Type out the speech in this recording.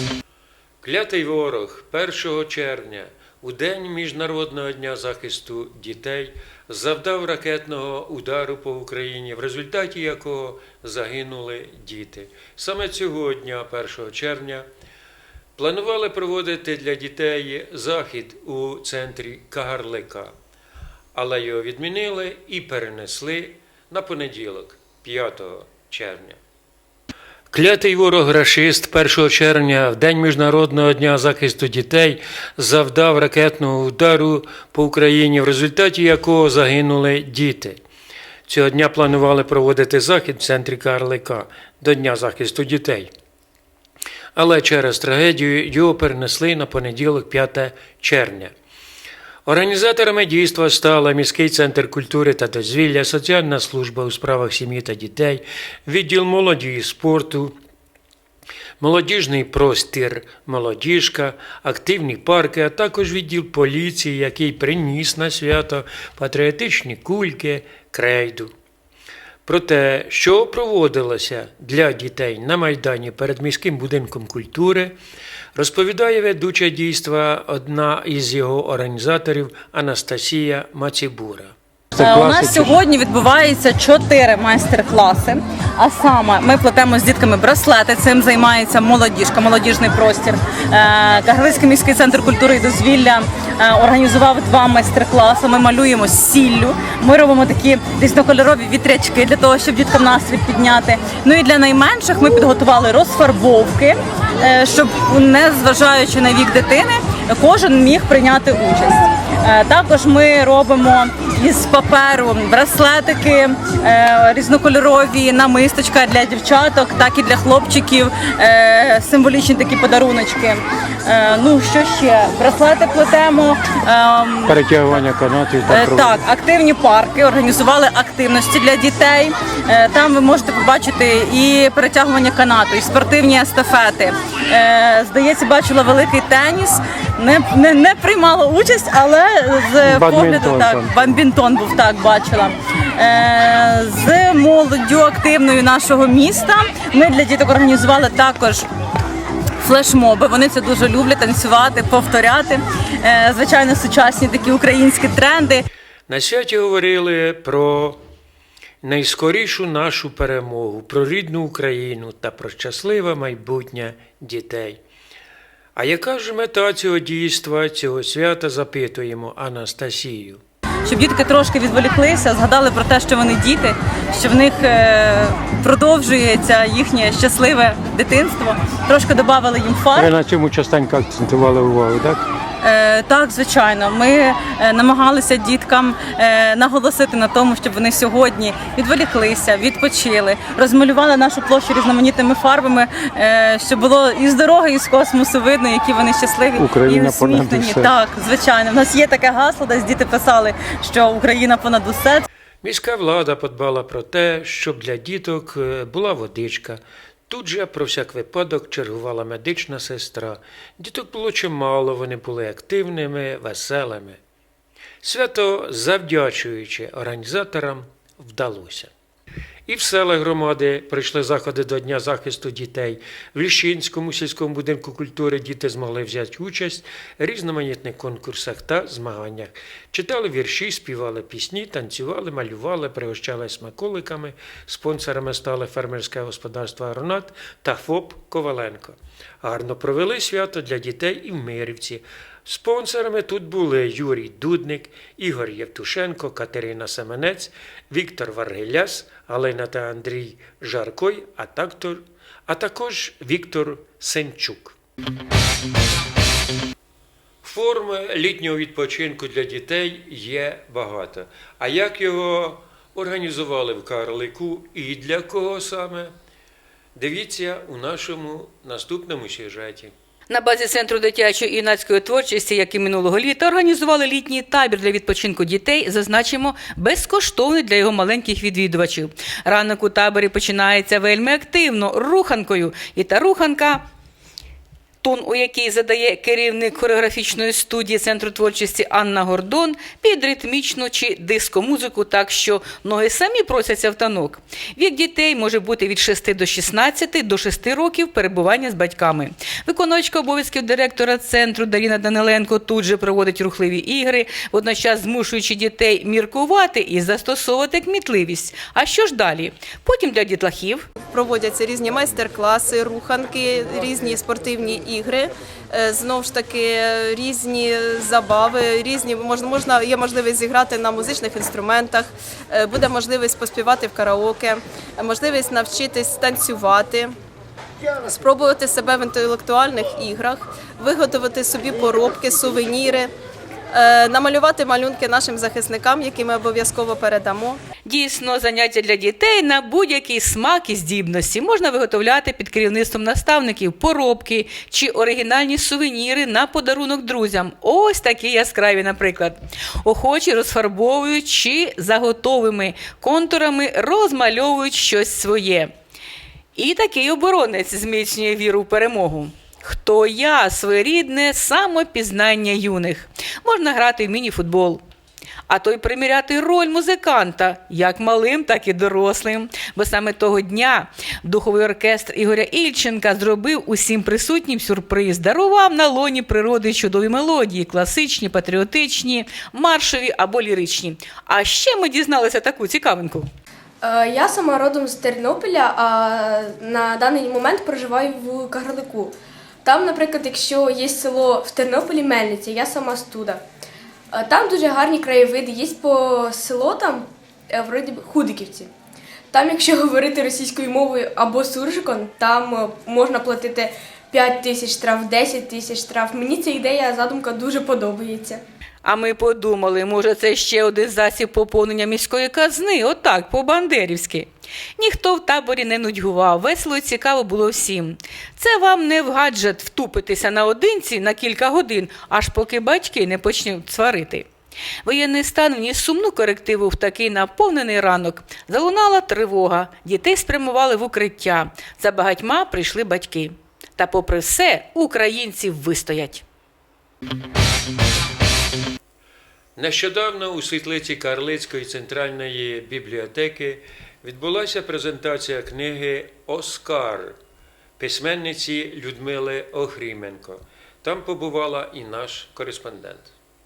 Клятий ворог 1 червня у день Міжнародного дня захисту дітей завдав ракетного удару по Україні, в результаті якого загинули діти. Саме цього дня, 1 червня, планували проводити для дітей захід у центрі Кагарлика, але його відмінили і перенесли на понеділок, 5 червня. Клятий ворог рашист 1 червня, в День Міжнародного дня захисту дітей, завдав ракетного удару по Україні, в результаті якого загинули діти. Цього дня планували проводити захід в центрі Карлика до Дня захисту дітей. Але через трагедію його перенесли на понеділок 5 червня. Організаторами дійства стала міський центр культури та дозвілля, соціальна служба у справах сім'ї та дітей, відділ молоді і спорту, молодіжний простір молодіжка, активні парки, а також відділ поліції, який приніс на свято патріотичні кульки, крейду. Про те, що проводилося для дітей на Майдані перед міським будинком культури, розповідає ведуча дійства одна із його організаторів Анастасія Мацібура. Е, У нас сьогодні відбувається чотири майстер-класи. А саме ми плетемо з дітками браслети. Цим займається молодіжка, молодіжний простір. Е, Кагарлицький міський центр культури і дозвілля е, організував два майстер-класи. Ми малюємо сіллю. Ми робимо такі різнокольорові вітрячки для того, щоб діткам настрій підняти. Ну і для найменших ми підготували розфарбовки, щоб не зважаючи на вік дитини, кожен міг прийняти участь. Також ми робимо із паперу браслетики е, різнокольорові намисточка для дівчаток, так і для хлопчиків. е, Символічні такі подаруночки. Е, Ну що ще? Браслети плетемо. ем, Перетягування канатів Е, Так, активні парки організували активності для дітей. Там ви можете побачити і перетягування канату, і спортивні естафети. Е, Здається, бачила великий теніс. Не, не, не приймала участь, але з погляду так, бамбінтон був так, бачила. Е, З молоддю активною нашого міста ми для діток організували також флешмоби. Вони це дуже люблять танцювати, повторяти. Е, Звичайно, сучасні такі українські тренди. На святі говорили про найскорішу нашу перемогу, про рідну Україну та про щасливе майбутнє дітей. А яка ж мета цього дійства, цього свята, запитуємо Анастасію. щоб дітки трошки відволіклися, згадали про те, що вони діти, що в них е, продовжується їхнє щасливе дитинство. Трошки додали їм фарб. на цьому частенько акцентували увагу, так? Е, так, звичайно, ми е, намагалися діткам е, наголосити на тому, щоб вони сьогодні відволіклися, відпочили, розмалювали нашу площу різноманітними фарбами, щоб було і з дороги, і з космосу видно, які вони щасливі Україна і усміхнені. Так, звичайно, в нас є таке гасло, десь діти писали, що Україна понад усе. Міська влада подбала про те, щоб для діток була водичка. Тут же про всяк випадок чергувала медична сестра. Діток було чимало, вони були активними, веселими. Свято, завдячуючи організаторам, вдалося. І в селах громади прийшли заходи до Дня захисту дітей. В Ліщинському сільському будинку культури діти змогли взяти участь в різноманітних конкурсах та змаганнях. Читали вірші, співали пісні, танцювали, малювали, пригощали смаколиками. Спонсорами стали фермерське господарство Агронат та ФОП Коваленко. Гарно провели свято для дітей і в Мирівці. Спонсорами тут були Юрій Дудник, Ігор Євтушенко, Катерина Семенець, Віктор Варгеляс, Галина та Андрій Жаркой, а, тактор, а також Віктор Сенчук. Форм літнього відпочинку для дітей є багато. А як його організували в Карлику і для кого саме? Дивіться у нашому наступному сюжеті. На базі центру дитячої і юнацької творчості, як і минулого літа, організували літній табір для відпочинку дітей, зазначимо, безкоштовний для його маленьких відвідувачів. Ранок у таборі починається вельми активно руханкою, і та руханка. Тон, у який задає керівник хореографічної студії центру творчості Анна Гордон, під ритмічну чи дискомузику, так що ноги самі просяться в танок. Вік дітей може бути від 6 до 16 до 6 років перебування з батьками. Виконувачка обов'язків директора центру Даріна Даниленко тут же проводить рухливі ігри, водночас змушуючи дітей міркувати і застосовувати кмітливість. А що ж далі? Потім для дітлахів проводяться різні майстер-класи, руханки, різні спортивні ігри. Е, Знову ж таки, різні забави, різні можна, можна є можливість зіграти на музичних інструментах, е, буде можливість поспівати в караоке, е, можливість навчитись танцювати. Спробувати себе в інтелектуальних іграх, виготовити собі поробки, сувеніри, намалювати малюнки нашим захисникам, які ми обов'язково передамо. Дійсно, заняття для дітей на будь-який смак і здібності можна виготовляти під керівництвом наставників поробки чи оригінальні сувеніри на подарунок друзям. Ось такі яскраві, наприклад. Охочі розфарбовують чи заготовими контурами розмальовують щось своє. І такий оборонець зміцнює віру в перемогу. Хто я, своєрідне самопізнання юних. Можна грати в міні-футбол. А то й приміряти роль музиканта, як малим, так і дорослим. Бо саме того дня духовий оркестр Ігоря Ільченка зробив усім присутнім сюрприз, дарував на лоні природи чудові мелодії, класичні, патріотичні, маршові або ліричні. А ще ми дізналися таку цікавинку. Е, Я сама родом з Тернополя, а на даний момент проживаю в Кагарлику. Там, наприклад, якщо є село в Тернополі Мельниця, я сама з. Е, Там дуже гарні краєвиди. Є по село там, е, вроді Худиківці. Там, якщо говорити російською мовою або суржиком, там е, можна платити 5 тисяч штраф, 10 тисяч штраф. Мені ця ідея, задумка дуже подобається. А ми подумали, може, це ще один засіб поповнення міської казни, отак, по-бандерівськи. Ніхто в таборі не нудьгував, весело і цікаво було всім. Це вам не в гаджет втупитися наодинці на кілька годин, аж поки батьки не почнуть сварити. Воєнний стан вніс сумну корективу в такий наповнений ранок. Залунала тривога, дітей спрямували в укриття. За багатьма прийшли батьки. Та попри все, українці вистоять. Нещодавно у світлиці Карлицької центральної бібліотеки відбулася презентація книги Оскар письменниці Людмили Охріменко. Там побувала і наш кореспондент.